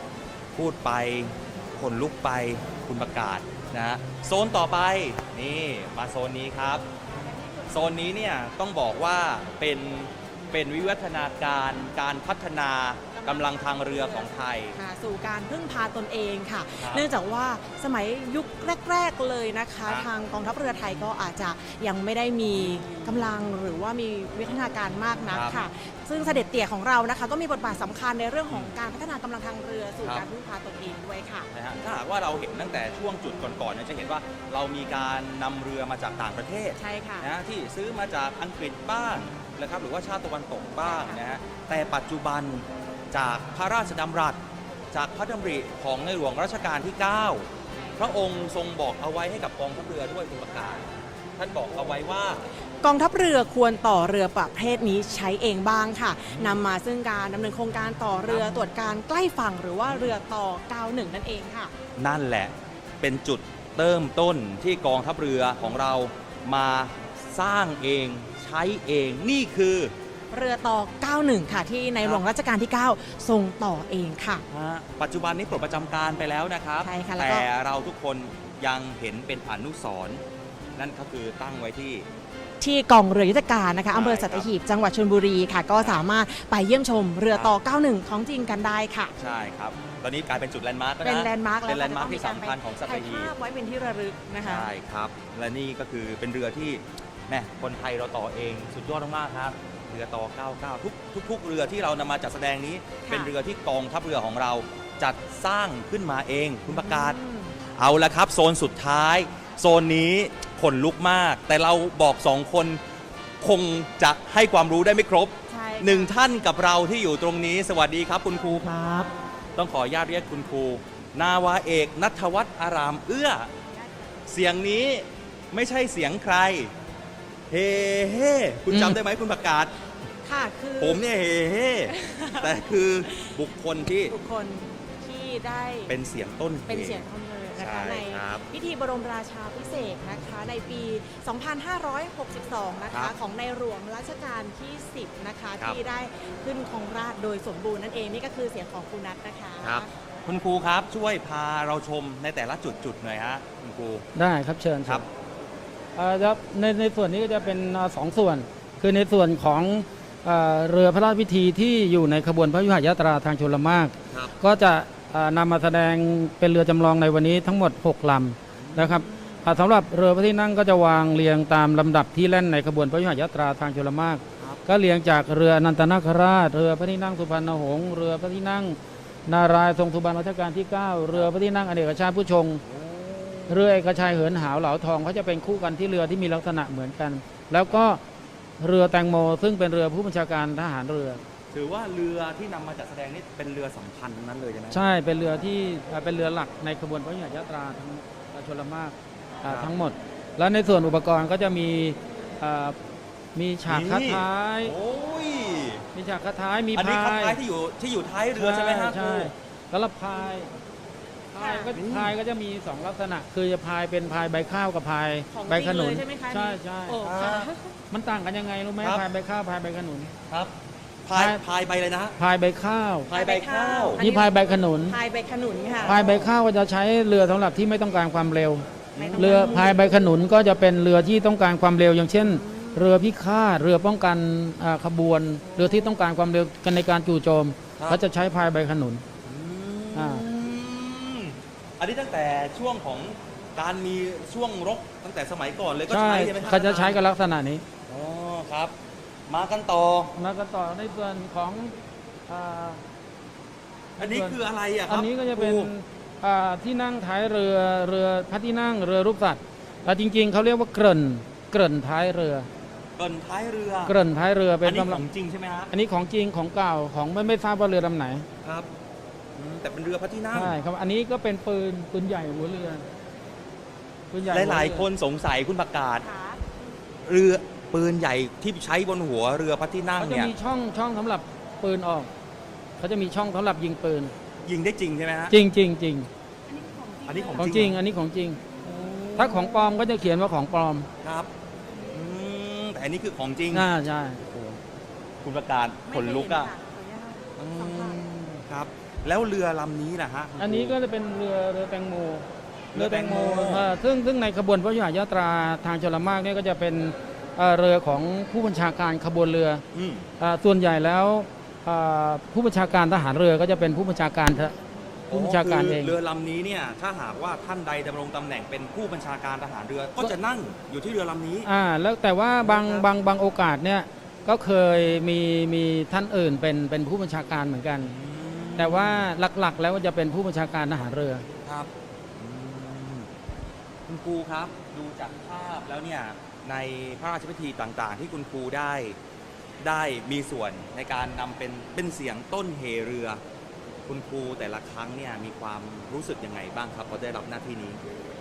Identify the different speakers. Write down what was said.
Speaker 1: พูดไปขนลุกไปคุณประกาศ นะฮะโซนต่อไปนี่มาโซนนี้ครับ โซนนี้เนี่ยต้องบอกว่าเป็นเป็นวิวัฒนาการการพัฒนา กำลังทางเรือของไทย
Speaker 2: ค่ะสู่การพึ่งพาตนเองค่ะ
Speaker 1: ครับ
Speaker 2: เนื่องจากว่าสมัยยุคแรก ๆเลยนะคะ
Speaker 1: ครับ
Speaker 2: ทางกองทัพเรือไทยก็อาจจะยังไม่ได้มีกำลังหรือว่ามีวิวัฒนาการมากนัก
Speaker 1: ครับ
Speaker 2: ค่ะ ซึ่งเสด็จเตี่ยของเรานะคะ ก็มีบทบาทสำคัญในเรื่องของการพัฒนากำลังทางเรือสู่
Speaker 1: ครับ
Speaker 2: การพึ่งพาตนเองด้วยค่ะ
Speaker 1: นะฮะถ้าหากว่าเราเห็นตั้งแต่ช่วงจุดก่อนๆเนี่ยจะเห็นว่าเรามีการนำเรือมาจากต่างประเทศ
Speaker 2: ใช่ค่ะ
Speaker 1: นะที่ซื้อมาจากอังกฤษบ้างนะครับหรือว่าชาติตะวันตกบ้างนะฮะแต่ปัจจุบัน จากพระราชดำรัส จากพระดำริของในหลวงรัชกาลที่ 9 พระองค์ทรงบอกเอาไว้ให้กับกองทัพเรือด้วยคุณประกาศท่านบอกเอาไว้ว่า
Speaker 2: กองทัพเรือควรต่อเรือประเภทนี้ใช้เองบ้างค่ะนำมาซึ่งการดำเนินโครงการต่อเรือตรวจการใกล้ฝั่งหรือว่าเรือต่อ 91 นั่นเองค่ะ
Speaker 1: นั่นแหละเป็นจุดเริ่มต้นที่กองทัพเรือของเรามาสร้างเองใช้เองนี่คือ
Speaker 2: เรือต่อ 91 ค่ะ ที่ในหลวงรัชกาลที่ 9 ทรงต่อเองค่ะ
Speaker 1: ฮะปัจจุบันนี้ปลดประจำการไปแล้วนะครับ
Speaker 2: ใช่ค่ะแล้วก็
Speaker 1: แต่เราทุกคนยังเห็นเป็นอนุสรณ์นั่นก็คือตั้งไว้ที่
Speaker 2: ที่กองเรือยุทธการนะคะ
Speaker 1: ใช่
Speaker 2: อำเภอสัตหีบจังหวัดชลบุรีค่ะ ก็สามารถไปเยี่ยมชมเรือต่อ 91 ของจริงกันได้ค่ะ
Speaker 1: ใช่ครับ ตอนนี้กลายเป็นจุดแลนด์มาร์กแล้วนะ
Speaker 2: เป็นแลนด์มาร์กแล้ว
Speaker 1: เป็นแลนด์มาร์ก
Speaker 2: ค่ะ
Speaker 1: ที่สำคัญของสัต
Speaker 2: ถ่าย
Speaker 1: หีบ
Speaker 2: ภาพไว้เป็นที่ระลึกนะคะ
Speaker 1: ใช่ครับ และนี่ก็คือเป็นเรือที่แม่คนไทยเราต่อเองสุดยอดมากๆครับ เรือต่อ 99 ทุกทุกทุกเรือที่เรานำมาจัดแสดงนี้
Speaker 2: ค่ะ
Speaker 1: เป็นเรือที่กองทัพเรือของเราจัดสร้างขึ้นมาเอง คุณประกาศ
Speaker 2: อืม
Speaker 1: เอาละครับ โซนสุดท้าย โซนนี้ขนลุกมาก แต่เราบอกสองคนคงจะให้ความรู้ได้ไม่ครบ
Speaker 2: ใช่ค่ะ
Speaker 1: หนึ่งท่านกับเราที่อยู่ตรงนี้ สวัสดีครับคุณครูครับ ต้องขออนุญาตเรียกคุณครู นาวาเอกนัทวัฒน์อารามเอื้อ เสียงนี้ไม่ใช่เสียงใคร เฮ้เฮ้คุณ
Speaker 3: อืม
Speaker 1: จำได้ไหมคุณประกาศ
Speaker 2: ค่ะคือ
Speaker 1: ผมเนี่ยเฮ้เฮ้แต่คือบุคคลที่
Speaker 2: บุคคลที่ได้
Speaker 1: เป็นเสียงต้นหตุ
Speaker 2: เป็นเสียงคนเลยนะคะ
Speaker 1: ใช่
Speaker 2: ใน
Speaker 1: ครับ
Speaker 2: พิธีบรมราชาพิเศษกนะคะในปี 2562 นะ
Speaker 1: ครั
Speaker 2: คะ
Speaker 1: บ
Speaker 2: ของในหลวงรัชกาลที่ 10 นะคะ
Speaker 1: ครับ
Speaker 2: ที่ได้ขึ้นครองราชย์โดยสมบูรณ์นั่นเองนี่ก็คือเสียงของคุณนัทนะคะ
Speaker 1: ครับคุณครูครับช่วยพาเราชมในแต่ละจุดจุดๆหน่อยฮะคุณครู
Speaker 3: ได้ครับเชิญ
Speaker 1: ครับ
Speaker 3: เอ่อแล้ว ในในส่วนนี้ก็จะเป็นเอ่อสองส่วน คือในส่วนของเอ่อเรือพระราชพิธีที่อยู่ในขบวนพระยุหายาตราทางชลมาก
Speaker 1: ครับ
Speaker 3: ก็จะเอ่อนำมาแสดงเป็นเรือจำลองในวันนี้ทั้งหมด 6ลำนะครับอ่าสำหรับเรือพระที่นั่งก็จะวางเรียงตามลำดับที่แล่นในขบวนพระยุหายาตราทางชลมาก
Speaker 1: ครับ
Speaker 3: ก็เรียงจากเรืออนันตนาคราช เรือพระที่นั่งสุพรรณหงษ์เรือพระที่นั่งนารายณ์ทรงสุบรรณรัชกาลที่ 9 เรือพระที่นั่งอเนกชาติผู้ชง เรือเอกชัยเหินหาวเหลาทองเขาจะเป็นคู่กันที่เรือที่มีลักษณะเหมือนกัน แล้วก็เรือแตงโมซึ่งเป็นเรือผู้บัญชาการทหารเรือ
Speaker 1: ถือว่าเรือที่นำมาจัดแสดงนี่เป็นเรือสำคัญทั้งนั้นเลยใช่ไหม
Speaker 3: ใช่เป็นเรือที่เอ่อเป็นเรือหลักในขบวนพระยุหยาตราทั้งชลมากอ่าทั้งหมด แล้วในส่วนอุปกรณ์ก็จะมีอ่ามีฉากคัดท้าย
Speaker 1: โอ้ย
Speaker 3: มีฉากคัดท้ายมี
Speaker 1: อันนี้
Speaker 3: พา
Speaker 1: คัด
Speaker 3: ย
Speaker 1: ท้ายที่อยู่ที่อยู่ท้ายเรือใช่ไหมฮะครู
Speaker 3: ใช่แล้วละพาย พายก็
Speaker 1: อืม
Speaker 3: พายก็จะมีสองลักษณะ คือจะพายเป็นพายใบข้าวกับพาย
Speaker 2: ของ
Speaker 3: ใบ
Speaker 2: จริ
Speaker 3: ข
Speaker 2: งเล
Speaker 3: นุน
Speaker 2: ยใช่ไหมคะ
Speaker 3: ใช่
Speaker 2: นี่
Speaker 3: ใช่
Speaker 2: โอ้ค่ะ
Speaker 3: มันต่างกันยังไงรู้ไหม
Speaker 1: ครับ
Speaker 3: พายใบข้าวพายใบขนุน
Speaker 1: ครับพาย
Speaker 3: พาย
Speaker 1: พายใบเลยนะฮะ
Speaker 3: พายใบข้าว
Speaker 1: พายใบข้าว
Speaker 2: อันนี้
Speaker 3: นี่พายใบขนุน
Speaker 2: พายใบขนุนค่ะ
Speaker 3: พายใบข้าวก็จะใช้เรือสำหรับที่ไม่ต้องการความเร็ว
Speaker 2: ไม่ต้อง
Speaker 3: เรือพายใบขนุนก็จะเป็นเรือที่ต้องการความเร็ว อย่างเช่น เรือพิฆาตเรือป้องกันอ่าขบวน เรือที่ต้องการความเร็วกันในการจู่โจม
Speaker 1: ครับ
Speaker 3: เขาจะใช้พายใบขนุนอ่า
Speaker 1: อืม อันนี้ตั้งแต่ช่วงของการมีช่วงรบตั้งแต่สมัยก่อนเลยก็
Speaker 3: ใช่
Speaker 1: ใช้ใช่ไหมครับ
Speaker 3: เขาจะใช้กันลักษณะนี้
Speaker 1: อ๋อครับ มากันต่อ
Speaker 3: แล้วก็ต่อในส่วนของอ่า
Speaker 1: อันนี้คืออะไรอะค
Speaker 3: อั
Speaker 1: รั
Speaker 3: น
Speaker 1: บ
Speaker 3: นี้ก็จะเป็น
Speaker 1: ครู
Speaker 3: อ่าที่นั่งท้ายเรือเรือพระที่นั่งเรือรูปสัตว์แต่จริง ๆเขาเรียกว่าเกริ่นเกริ่นท้ายเรือ
Speaker 1: เกินท้ายเรือ
Speaker 3: เกริ่นท้ายเรือเป็
Speaker 1: อั
Speaker 3: น
Speaker 1: นนี้
Speaker 3: สำห
Speaker 1: ข
Speaker 3: รับ
Speaker 1: องจริงใช่ไหมฮะ
Speaker 3: อันนี้ของจริงของเก่าของไม่ไม่ทราบว่าเรือลำไหน
Speaker 1: ครับอืม แต่เป็นเรือพระที่นั่ง
Speaker 3: ใช่ครับ อันนี้ก็เป็นปืนปืนใหญ่หัวเรือปืนใหญ่
Speaker 1: หลาย
Speaker 3: หัว
Speaker 1: ๆ
Speaker 3: เรือ
Speaker 1: คนสงสัยคุณประกาศ
Speaker 2: ขา
Speaker 1: เรือปืนใหญ่ที่ใช้บนหัวเรือพระที่นั่ง
Speaker 3: เขาจะ
Speaker 1: เนี่ย
Speaker 3: มีช่องช่องสำหรับปืนออกเขาจะมีช่องสำหรับยิงปืน
Speaker 1: ยิงได้จริงใช่ไหมฮะ
Speaker 3: จริงจริงจริง
Speaker 1: อันนี้ของ
Speaker 3: ของ
Speaker 1: จ
Speaker 3: จ
Speaker 1: ริ
Speaker 3: ริ
Speaker 1: ง
Speaker 3: ง
Speaker 1: เหรอ
Speaker 3: อันนี้ของจริง ถ้าของปลอมก็จะเขียนว่าของปลอม
Speaker 1: ครับอืมแต่อันนี้คือของจริง
Speaker 3: น่าใช่
Speaker 1: คุณประกาศขนลุกอะ
Speaker 2: ไม่เคยเห็นค่ะ
Speaker 1: อืมครับ แล้วเรือลำนี้นะฮะคุณครู
Speaker 3: อันนี้ก็จะเป็นเรือเรือแตงโม
Speaker 1: เรือแตงโม
Speaker 3: เอ่อซึ่งซึ่งในขบวนพระยุหายาตราทางชลมากเนี่ยก็จะเป็นเอ่อเรือของผู้บัญชาการขบวนเรือ
Speaker 1: อืม
Speaker 3: อ่าส่วนใหญ่แล้วอ่าผู้บัญชาการทหารเรือก็จะเป็นผู้บัญชาการเถอะผู้บัญชาการเอง
Speaker 1: คืเรือลำนี้เนี่ยถ้าหากว่าท่านใดดำรงตำแหน่งเป็นผู้บัญชาการทหารเรือ ก็จะนั่งอยู่ที่เรือลำนี้
Speaker 3: อ่าแล้วแต่ว่าบาง
Speaker 1: ครับ
Speaker 3: บางบางโอกาสเนี่ยก็เคยมีมีท่านอื่นเป็นเป็นผู้บัญชาการเหมือนกัน แต่ว่าหลักๆ แล้วก็จะเป็นผู้บัญชาการทหารเรือ
Speaker 1: ครับอืมคุณครูครับดูจากภาพแล้วเนี่ยในพระราชพิธีต่างๆ ที่คุณครูได้ได้มีส่วนในการนำเป็นเป็นเสียงต้นเหเรือ คุณครูแต่ละครั้งเนี่ยมีความรู้สึกยังไงบ้างครับพอได้รับหน้าที่นี้